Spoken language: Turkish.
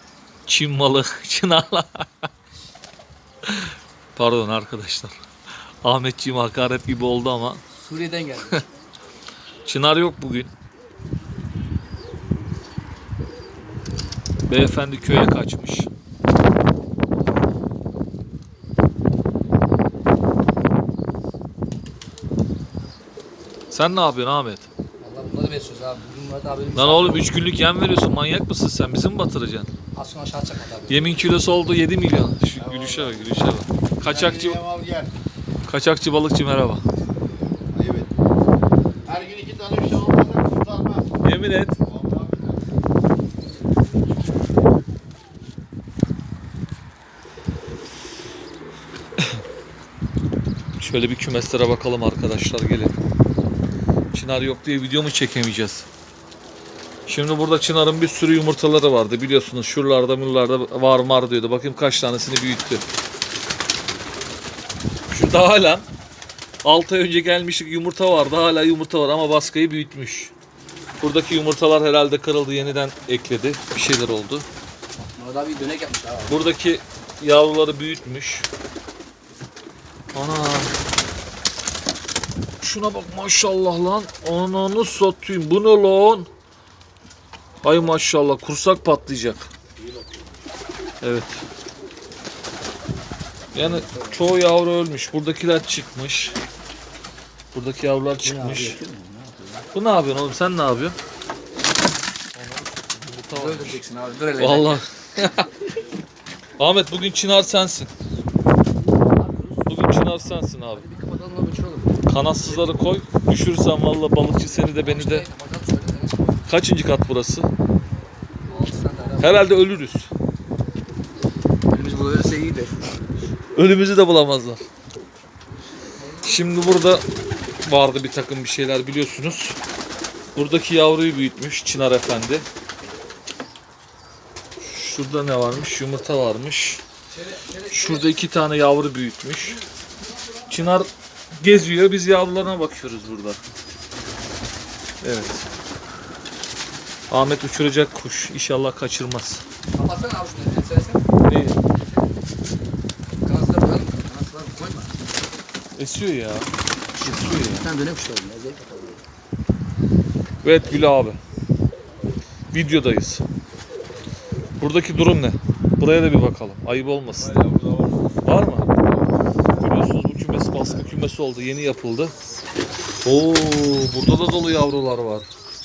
Çin malı, Çınarla. Pardon arkadaşlar. Ahmetciğim hakaret gibi oldu ama Suriye'den geldi. Çınar yok bugün. Beyefendi köye kaçmış. Sen ne yapıyorsun Ahmet? Allah bunları besliyoruz abi. Bugün Murat abinin Lan oğlum 3 günlük yem veriyorsun manyak mısın sen bizi mi batıracaksın? Az sonra aşağı Murat abi. Yemin kilosu oldu 7 milyon. Şu gülüşe bak gülüşe bak. Kaçakçı, Gel, al gel. kaçakçı balıkçı merhaba. Evet. Her gün iki tane bir şey olmasa kurtarmaz. Yemin et. Şöyle bir kümeslere bakalım arkadaşlar gelin. Çınar yok diye video mu çekemeyeceğiz? Şimdi burada Çınar'ın bir sürü yumurtaları vardı biliyorsunuz. Şuralarda mırlarda var mar diyordu. Bakayım kaç tanesini büyüttü. Şurada hala 6 ay önce gelmiştik yumurta vardı. Hala yumurta var ama baskıyı büyütmüş. Buradaki yumurtalar herhalde kırıldı. Yeniden ekledi. Bir şeyler oldu. Murat abi dönek yapmış abi. Buradaki yavruları büyütmüş. Ana. Şuna bak maşallah lan. Ananı satayım. Bu ne lan? Hay maşallah kursak patlayacak. Evet. Yani çoğu yavru ölmüş. Buradakiler çıkmış. Buradaki yavrular çıkmış. Bu ne yapıyorsun oğlum? Sen ne yapıyorsun? Öldüreceksin abi. Vallahi. Ahmet bugün Çınar sensin. Bugün Çınar sensin abi. Bir kapatalım abi uçuralım. Kanatsızları koy. Düşürürsen vallahi balıkçı seni de beni de. Kaçıncı kat burası? Herhalde ölürüz. Elimiz bulursa iyiydi. Ölümüzü de bulamazlar. Şimdi burada vardı bir takım bir şeyler biliyorsunuz. Buradaki yavruyu büyütmüş Çınar Efendi. Şurada ne varmış? Yumurta varmış. Şurada iki tane yavru büyütmüş. Çınar geziyor. Biz yavrularına bakıyoruz burada. Evet. Ahmet uçuracak kuş. İnşallah kaçırmaz. Kapatsana abi şunu. Söylesene. Ne? Kanatları koyalım. Kanatları koyma. Esiyor ya. Esiyor ya. Ya. Zevk atalım. Evet Gül abi. Videodayız. Buradaki durum ne? Buraya da bir bakalım. Ayıp olmasın. Var mı? Kümes baskı kümesi oldu. Yeni yapıldı. Oo, burada da dolu yavrular var.